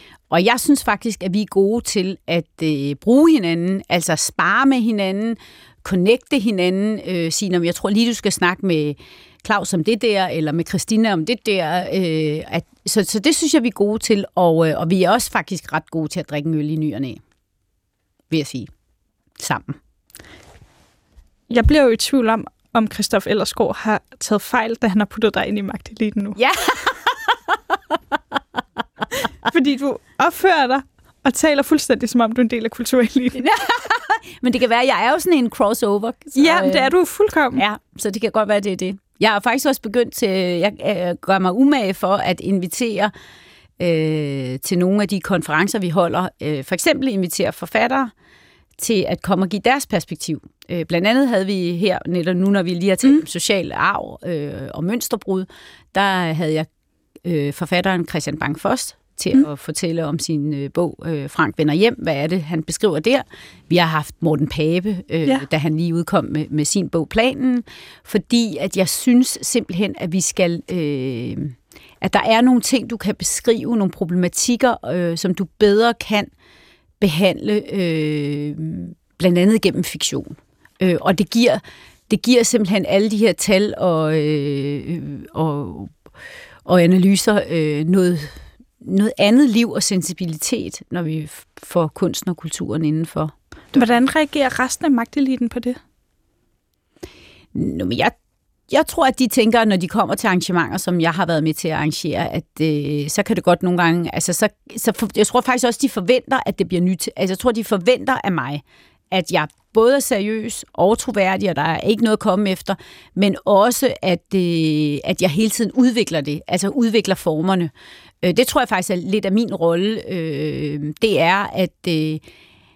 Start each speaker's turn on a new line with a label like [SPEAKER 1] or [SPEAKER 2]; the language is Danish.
[SPEAKER 1] Og jeg synes faktisk, at vi er gode til at øh, bruge hinanden, altså spare med hinanden, connecte hinanden, øh, sige, om jeg tror lige, du skal snakke med Claus om det der, eller med Christina om det der. Øh, at, så, så det synes jeg, vi er gode til, og, øh, og vi er også faktisk ret gode til at drikke en øl i ny og næ vil jeg sige, sammen.
[SPEAKER 2] Jeg bliver jo i tvivl om, om Christoph Ellersgaard har taget fejl, da han har puttet dig ind i magteliten nu.
[SPEAKER 1] Ja.
[SPEAKER 2] Fordi du opfører dig og taler fuldstændig, som om du er en del af kultureliten.
[SPEAKER 1] Men det kan være, at jeg er jo sådan en crossover. Så,
[SPEAKER 2] Ja, men det er du fuldkommen.
[SPEAKER 1] Ja, så det kan godt være, det er det. Jeg har faktisk også begyndt til, jeg øh, gør mig umage for at invitere øh, til nogle af de konferencer, vi holder. Øh, for eksempel invitere forfattere til at komme og give deres perspektiv. Øh, blandt andet havde vi her, netop nu når vi lige har talt mm. social arv øh, og mønsterbrud, der havde jeg øh, forfatteren Christian Bang Foss til mm. at fortælle om sin øh, bog øh, Frank vender hjem. Hvad er det, han beskriver der? Vi har haft Morten Pape, øh,
[SPEAKER 2] Ja.
[SPEAKER 1] da han lige udkom med, med sin bog Planen, fordi at jeg synes simpelthen, at vi skal... Øh, at der er nogle ting, du kan beskrive, nogle problematikker, øh, som du bedre kan behandle, øh, blandt andet gennem fiktion. Øh, og det giver, det giver simpelthen alle de her tal og, øh, og, og analyser øh, noget, noget andet liv og sensibilitet, når vi får kunsten og kulturen indenfor.
[SPEAKER 2] Hvordan reagerer resten af magteliten på det?
[SPEAKER 1] Nå, men jeg, jeg tror, at de tænker, når de kommer til arrangementer, som jeg har været med til at arrangere, at øh, så kan det godt nogle gange... Altså, så, så for, jeg tror faktisk også, de forventer, at det bliver nyt. Altså, jeg tror, de forventer af mig, at jeg både er seriøs og troværdig, og der er ikke noget at komme efter, men også, at, øh, at jeg hele tiden udvikler det, altså udvikler formerne. Øh, det tror jeg faktisk er lidt af min rolle. Øh, det er at, øh,